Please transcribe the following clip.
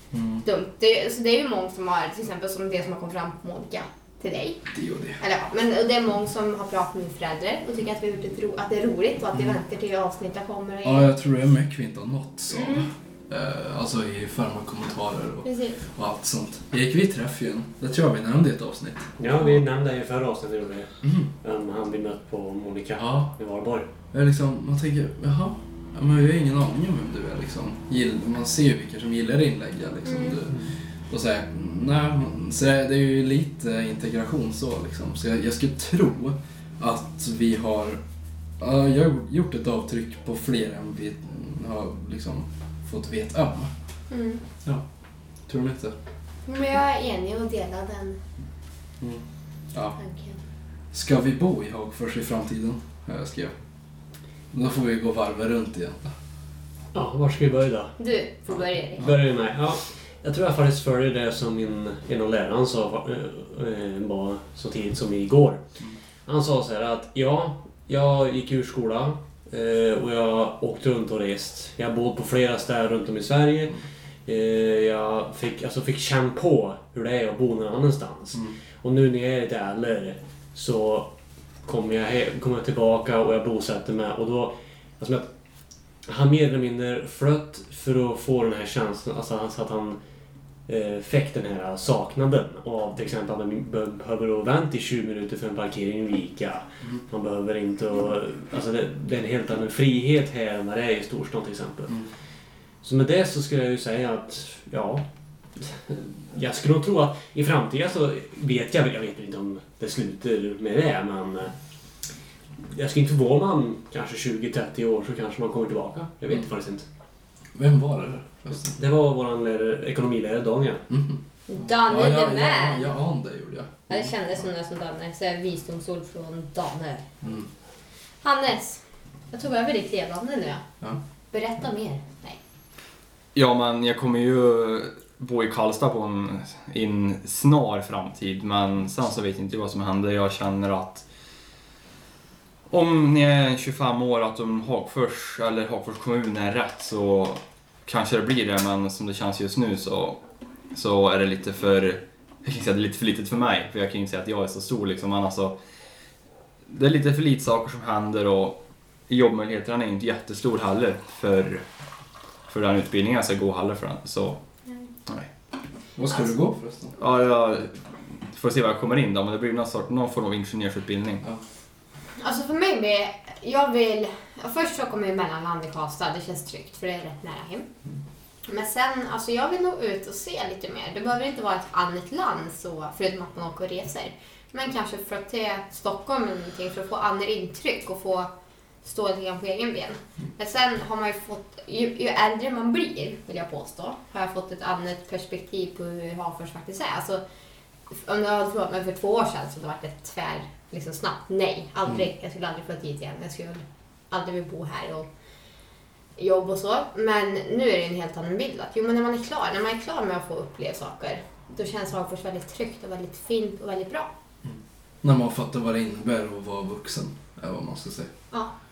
Mm. dumt. Det, så det är ju många som har, till exempel som det som har kommit fram på Monica till dig. Det och det. Eller ja, men och det är många som har pratat med föräldrar och tycker att, vi har gjort ett ro, att det är roligt och att vi väntar till avsnittet kommer. Och Mm. Ja, jag tror det är mycket vi inte har nått så. Eh, alltså i form av kommentarer och, Precis. och allt sånt. Gick vi träff igen? Det tror jag vi nämnde i ett avsnitt. Ja, vi nämnde det i förra avsnittet. gjorde vi. Mm. Vem han vi mött på Monica Ja. i Valborg. Jag är liksom, man tänker, jaha, ja, men jag har ingen aning om vem du är liksom. Gill, man ser ju vilka som gillar inläggen liksom. Du, och så här, nej, så det det är ju lite integration så liksom. Så jag, jag skulle tro att vi har, ja, jag har gjort ett avtryck på fler än vi har liksom fått veta om. Mm. Ja. Tror du inte? Men jag är enig och delar den Ja. tanken. Ska vi bo i Hagfors i framtiden? Har jag skrev. Då får vi gå varvet runt igen. Ja, var ska vi börja då? Du får börja Erik. Börjar vi med. Ja, jag tror jag faktiskt följer det som min, en av lärarna sa va- eh, var så tidigt som igår. Han sa så här att ja, jag gick ur skolan eh, och jag åkte runt och rest. Jag bodde på flera ställen runt om i Sverige. Eh, Jag fick, alltså fick känna på hur det är att bo någon annanstans. Och nu när jag är lite äldre så kommer jag, he- kommer jag tillbaka och jag bosätter mig och då... Alltså, jag- han mer eller mindre flött för att få den här känslan, alltså han- så att han eh, fick den här saknaden av till exempel att man be- behöver att vänta i 20 minuter för en parkering i Ica. Man behöver inte att, alltså det, det är en helt annan frihet här än vad det är i storstan till exempel. Så med det så skulle jag ju säga att, ja. Jag skulle nog tro att i framtiden så vet jag, jag vet inte om det slutar med det men eh, jag skulle inte förvåna om kanske 20-30 år så kanske man kommer tillbaka. Jag vet faktiskt inte. Vem var det? förresten? Det var vår lärare, ekonomilärare Daniel. Mhm. Daniel ja, är ja, med! Ja, ja, det gjorde jag. Ja, det kändes som det som Danne. Så här visdomsord från Danne. Mm. Hannes, jag tog över ditt ledande nu. Ja. Berätta mer. Nej. Ja, men jag kommer ju bo i Karlstad på en, i en snar framtid, men sen så vet jag inte vad som händer. Jag känner att om ni är 25 år, att om Hagfors eller Hagfors kommun är rätt så kanske det blir det, men som det känns just nu så, så är det lite för, jag kan inte säga det är lite för litet för mig, för jag kan ju inte säga att jag är så stor liksom, men alltså det är lite för lite saker som händer och jobbmöjligheterna är inte jättestor heller för för den utbildningen jag ska gå heller för den. Så Mm. Vad ska du gå förresten? ja, jag får se vad jag kommer in då, men det blir någon, sort, någon form av ingenjörsutbildning. Alltså för mig blir jag vill... Först så kommer jag mellanland i Karlstad, det känns tryggt för det är rätt nära hem. Mm. Men sen, alltså jag vill nog ut och se lite mer. Det behöver inte vara ett annat land så, förutom att man åker och reser. Men kanske för att till Stockholm eller någonting för att få andra intryck och få stå lite grann på egen ben. Men sen har man ju fått, ju, ju äldre man blir, vill jag påstå, har jag fått ett annat perspektiv på hur Hagfors faktiskt är. Alltså, om du hade frågat mig för två år sedan så hade det varit ett tvär, liksom snabbt nej. Aldrig. Jag skulle aldrig flytta hit igen. Jag skulle aldrig vilja bo här och jobb och så. Men nu är det en helt annan bild. Att, jo, men när man är klar, när man är klar med att få uppleva saker, då känns Hagfors väldigt tryggt och väldigt fint och väldigt bra. När man fattar vad det innebär att vara vuxen, är vad man ska säga. Mm.